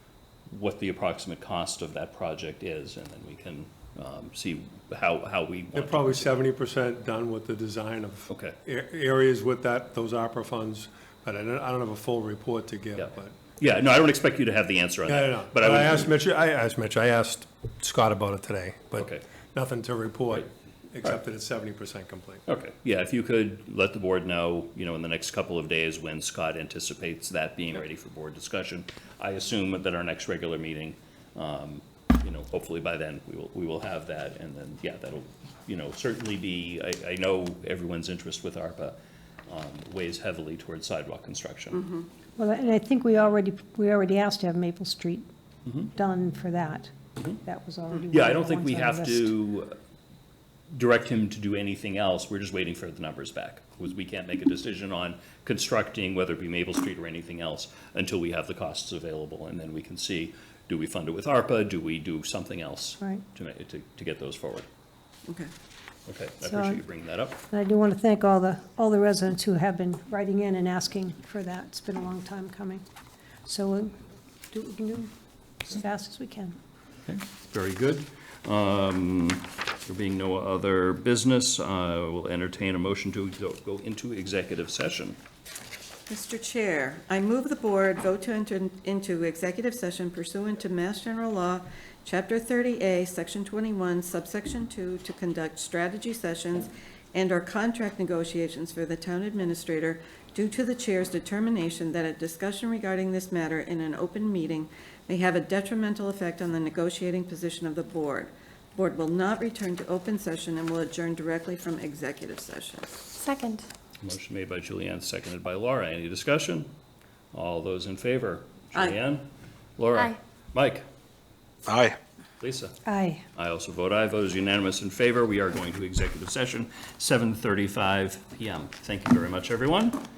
what the approximate cost of that project is, and then we can, um, see how, how we want They're to- probably seventy percent done with the design of. Okay. a- Areas with that, those opera funds, but I don't, I don't have a full report to give, Yeah. but. Yeah, no, I don't expect you to have the answer on No, that. no, no. But I would. I asked Mitch, I asked Mitch, I asked Scott about it today, but Okay. nothing to report, Right. except that it's seventy percent complete. Okay, yeah, if you could let the board know, you know, in the next couple of days when Scott anticipates that being ready for board discussion. I assume that our next regular meeting, um, you know, hopefully by then, we will, we will have that, and then, yeah, that'll, you know, certainly be, I, I know everyone's interest with ARPA um, weighs heavily towards sidewalk construction. Well, and I think we already, we already asked to have Maple Street done for that. That was already. Mm-hmm. Yeah, I one- don't think one's we on the have list. to direct him to do anything else, we're just waiting for the numbers back. Because we can't make a decision on constructing, whether it be Maple Street or anything else, until we have the costs available, and then we can see, do we fund it with ARPA, do we do something else? Right. To, ma- to, to get those forward. Okay. Okay, I So- appreciate you bringing that up. And I do want to thank all the, all the residents who have been writing in and asking for that. It's been a long time coming. So we'll do what we can do as fast as we can. Okay, very good. Um, There being no other business, I will entertain a motion to go- go into executive session. Mr. Chair, I move the board vote to enter into executive session pursuant to Mass General Law, Chapter 30A, Section 21, subsection 2, to conduct strategy sessions and/or contract negotiations for the town administrator due to the chair's determination that a discussion regarding this matter in an open meeting may have a detrimental effect on the negotiating position of the board. Board will not return to open session and will adjourn directly from executive session. Second. Motion made by Julianne, seconded by Laura. Any discussion? All those in favor? Aye. Julianne? Laura? Aye. Mike? Aye. Lisa? Aye. I also vote aye. Vote is unanimous in favor. We are going to executive session, 7:35 PM. Thank you very much, everyone.